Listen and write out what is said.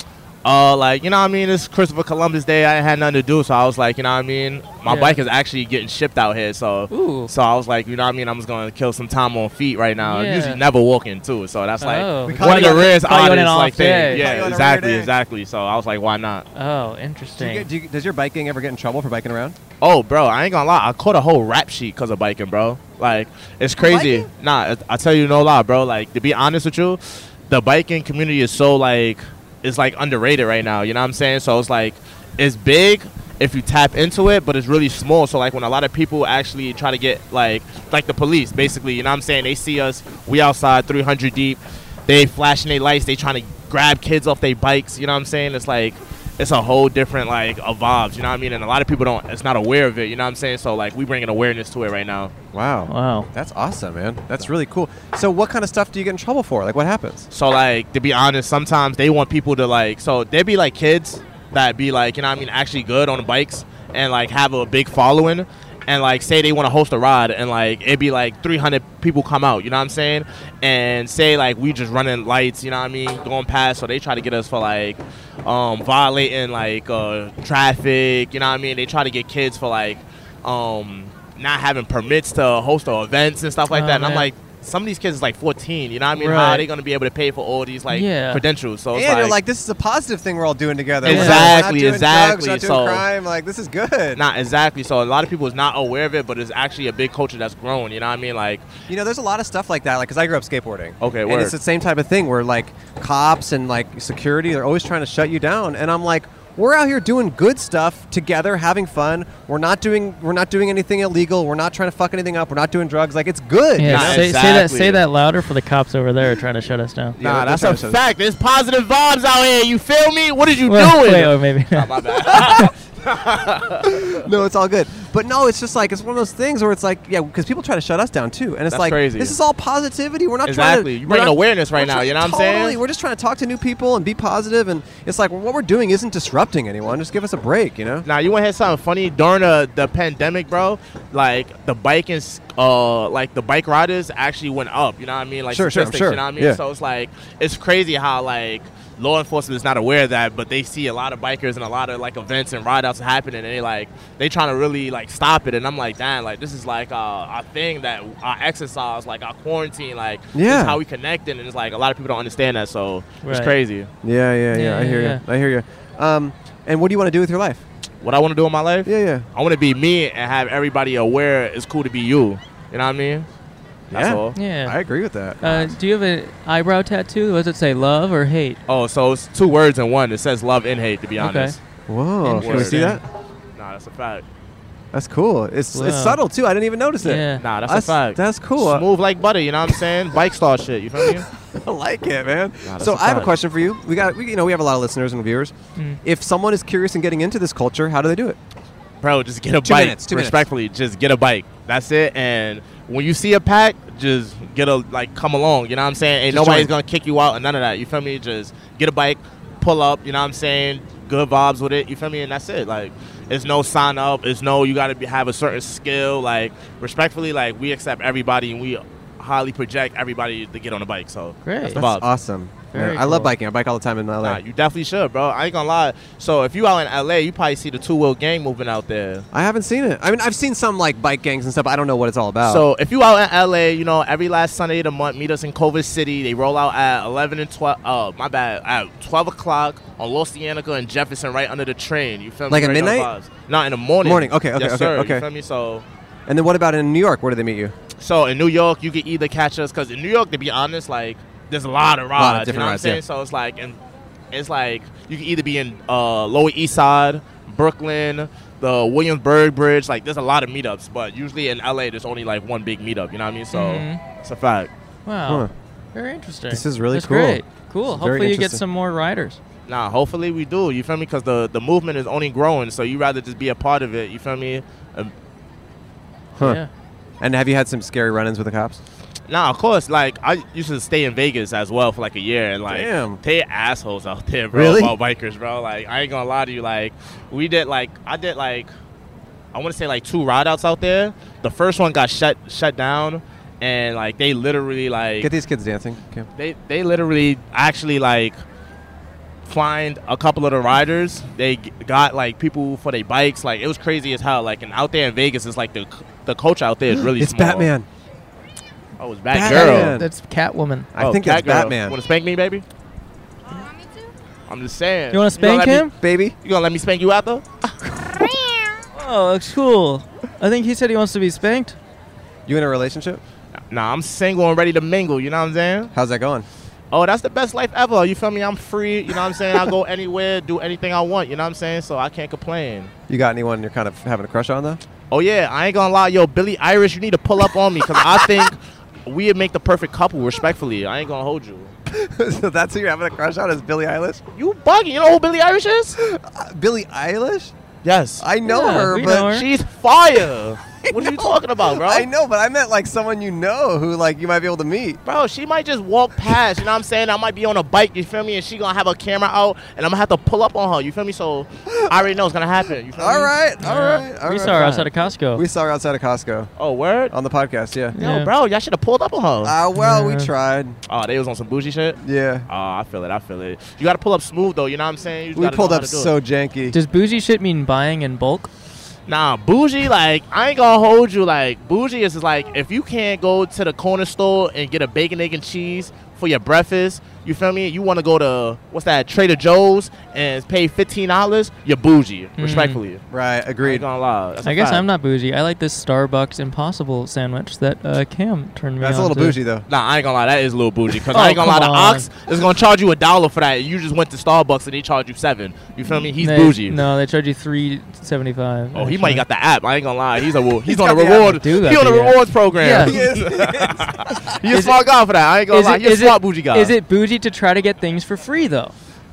Uh, like you know, what I mean, it's Christopher Columbus Day. I had nothing to do, so I was like, you know, what I mean, my Yeah. bike is actually getting shipped out here, so Ooh. so I was like, you know, what I mean, I'm just gonna kill some time on feet right now. Yeah. Usually never walking too, so that's like Oh. We call one of you the on- rarest call you on an oddest off like day. thing. Call you on a Yeah, rare exactly, day. exactly. So I was like, why not? Oh, Do you interesting. get, do you, does your biking ever get in trouble for biking around? Oh, bro, I ain't gonna lie. I caught a whole rap sheet because of biking, bro. Like, it's crazy. Nah, I- I tell you no lie, bro. Like, to be honest with you, the biking community is so, like, it's like underrated right now. You know what I'm saying? So it's like, it's big if you tap into it, but it's really small. So, like, when a lot of people actually try to get, like, like the police, basically, you know what I'm saying? They see us, we outside 300 deep, they flashing their lights, they trying to grab kids off their bikes, you know what I'm saying? It's like, it's a whole different like a vibes, you know what I mean? And a lot of people don't it's not aware of it, you know what I'm saying? So like we bringing awareness to it right now. Wow. Wow. That's awesome, man. That's really cool. So, what kind of stuff do you get in trouble for? Like, what happens? So like to be honest, sometimes they want people to like so they be like kids that be like, you know what I mean, actually good on the bikes and like have a big following and like say they want to host a ride and like it'd be like 300 people come out, you know what I'm saying? And say like we just running lights, you know what I mean, going past so they try to get us for like um violating like uh traffic, you know what I mean? They try to get kids for like um not having permits to host our events and stuff like Oh, that. And I'm man. like some of these kids is like 14, you know what I mean? How Right. are they going to be able to pay for all these like Yeah. credentials? So and it's you're like, like, this is a positive thing we're all doing together. Exactly, We're not doing Drugs, exactly. we're not doing So- crime. Like, this is good. not exactly. So a lot of people is not aware of it, but it's actually a big culture that's grown. You know what I mean? Like, You know, there's a lot of stuff like that. Like, cause I grew up skateboarding. Okay, and word. it's the same type of thing where like cops and like security, they're always trying to shut you down. And I'm like, we're out here doing good stuff together, having fun. We're not doing we're not doing anything illegal. We're not trying to fuck anything up. We're not doing drugs. Like, it's good. Yeah, you know? say, say that say that louder for the cops over there trying to shut us down. nah, that's a fact. There's positive vibes out here. You feel me? What did you Well, doing? wait, oh, maybe. Oh, my bad. no, it's all good. But no, it's just like it's one of those things where it's like, yeah, because people try to shut us down too, and it's That's like crazy. this is all positivity. We're not Exactly. trying to You're bringing we're not- awareness right we're now, try- you know what I'm totally, saying? We're just trying to talk to new people and be positive, and it's like well, what we're doing isn't disrupting anyone. Just give us a break, you know. Now you want to hear something funny during the, the pandemic, bro? Like the biking, s- uh, like the bike riders actually went up. You know what I mean? Like Sure, sure, I'm statistics, sure. You know what I mean? Yeah. So it's like it's crazy how like law enforcement is not aware of that, but they see a lot of bikers and a lot of like events and ride outs happening, and they like they trying to really like stop it. And I'm like, damn, like this is like uh, our thing that our exercise, like our quarantine, like this is Yeah. how we connecting, and it's like a lot of people don't understand that, so it's Right. crazy. Yeah, yeah, yeah. Yeah, I hear yeah, you. I hear you. Um, and what do you want to do with your life? What I want to do in my life? Yeah, yeah. I want to be me and have everybody aware it's cool to be you. You know what I mean? That's all. Yeah. I agree with that. Uh, do you have an eyebrow tattoo? What does it say, love or hate? Oh, so it's two words in one. It says love and hate, to be Okay. honest. Whoa, can we see that? Nah, that's a fact. That's cool. It's it's Wow. subtle too. I didn't even notice it. Nah, that's, a fact. That's cool. Smooth like butter, you know what I'm saying? Bike star shit, you feel me? I like it, man. Nah, that's so a I have a fact. question for you. We got, we, you know, we have a lot of listeners and viewers. Mm. If someone is curious in getting into this culture, how do they do it? Bro, just get a Two bike. minutes, two minutes. Respectfully, just get a bike. That's it. And when you see a pack, just get a like come along. You know what I'm saying? Ain't Just nobody's join. gonna kick you out and none of that. You feel me? Just get a bike, pull up, you know what I'm saying? Good vibes with it, you feel me? And that's it. Like it's no sign up, it's no you gotta be, have a certain skill. Like respectfully, like we accept everybody and we highly project everybody to get on a bike. So that's the vibe. awesome. Very Man, I love cool. biking. I bike all the time in LA. Nah, you definitely should, bro. I ain't gonna lie. So if you out in LA, you probably see the two wheel gang moving out there. I haven't seen it. I mean, I've seen some like bike gangs and stuff. I don't know what it's all about. So if you out in LA, you know every last Sunday of the month, meet us in Culver City. They roll out at eleven and twelve. Uh, my bad, at twelve o'clock on Los Cienega and Jefferson, right under the train. You feel me? Like at Right on midnight? vibes. Not in the morning. Morning. Okay, okay, Yes, okay, sir. You okay. feel me? So and then what about in New York? Where do they meet you? so in New York, you can either catch us because in New York, to be honest, like there's a lot of rides. Lot of you know different what rides, I'm yeah. saying? So it's like and it's like you can either be in uh, Lower East Side, Brooklyn, the Williamsburg Bridge. Like there's a lot of meetups, but usually in LA, there's only like one big meetup. You know what I mean? So Mhm. Mm-hmm. it's a fact. Wow. Very interesting. This is really That's cool. Great. Cool. This is very Hopefully you get interesting. some more riders. Nah, hopefully we do. You feel me? Because the the movement is only growing. So you rather just be a part of it. You feel me? Um, Huh. Yeah. And have you had some scary run-ins with the cops? Nah, of course. Like I used to stay in Vegas as well for like a year, and like Damn. they assholes out there, bro. Really? About bikers, bro. Like I ain't gonna lie to you. Like we did like I did like I want to say like two ride outs out there. The first one got shut shut down, and like they literally like Get these kids dancing. Okay. they they literally actually like find a couple of the riders. They g- got like people for their bikes. Like it was crazy as hell. Like and out there in Vegas, it's like the c- the coach out there is really It's small. Batman. Oh, it's Batgirl. Batman. That's Catwoman. I Oh, think that's Batman. Want to spank me, baby? I'm just saying. You gonna wanna spank let him? me- baby? You gonna let me spank you out though? Oh, that's cool. I think he said he wants to be spanked. You in a relationship? Nah, I'm single and ready to mingle. You know what I'm saying? How's that going? Oh, that's the best life ever. You feel me? I'm free. You know what I'm saying? I go anywhere, do anything I want. You know what I'm saying? So I can't complain. You got anyone you're kind of having a crush on though? Oh yeah, I ain't gonna lie, yo, Billy Irish, you need to pull up on me because I think we'd make the perfect couple. Respectfully, I ain't gonna hold you. so that's who you're having a crush on is Billie Eilish. You bugging? You know who Billy Irish is? Uh, Billie Eilish? Yes, I know Yeah, her, we but know her. she's fire. What are you talking about, bro? I know, but I meant like someone you know who like you might be able to meet. Bro, she might just walk past, you know what I'm saying? I might be on a bike, you feel me? And she gonna have a camera out and I'm gonna have to pull up on her, you feel me? So I already know it's gonna happen. You feel All me? right, all right, all we right. saw her outside of Costco. We saw her outside of Costco Oh word? on the podcast. Yeah. Yeah. No, bro, y'all should have pulled up on her. Ah, well, Yeah. we tried. oh, they was on some bougie shit? Yeah. Oh, I feel it, I feel it. You gotta pull up smooth though, you know what I'm saying? You just We gotta know pulled how up to do it. so janky. Does bougie shit mean buying in bulk? Nah, bougie, like, I ain't gonna hold you. Like, bougie is like, if you can't go to the corner store and get a bacon, egg, and cheese for your breakfast, you feel me? You wanna go to, what's that, Trader Joe's and pay $15, you're bougie, respectfully. I right, ain't agreed. gonna lie. That's a Mm-hmm. I guess fact. I'm not bougie. I like this Starbucks Impossible sandwich that uh, Cam turned me That's a on little to. bougie though. Nah, I ain't gonna lie. That is a little bougie. Cause Oh, I ain't gonna lie. The come on. ox is gonna charge you a dollar for that. You just went to Starbucks and they charge you seven. You feel me? He's They- bougie. No, they charge you three seventy five. Oh, he might got the app. I ain't gonna lie. He's a he's, on a got the app. reward. Do got He on a the app. rewards program. Yeah. He is. You're a Is smart guy for that. I ain't gonna lie. You're a smart bougie guy. Is it bougie to try to get things for free though?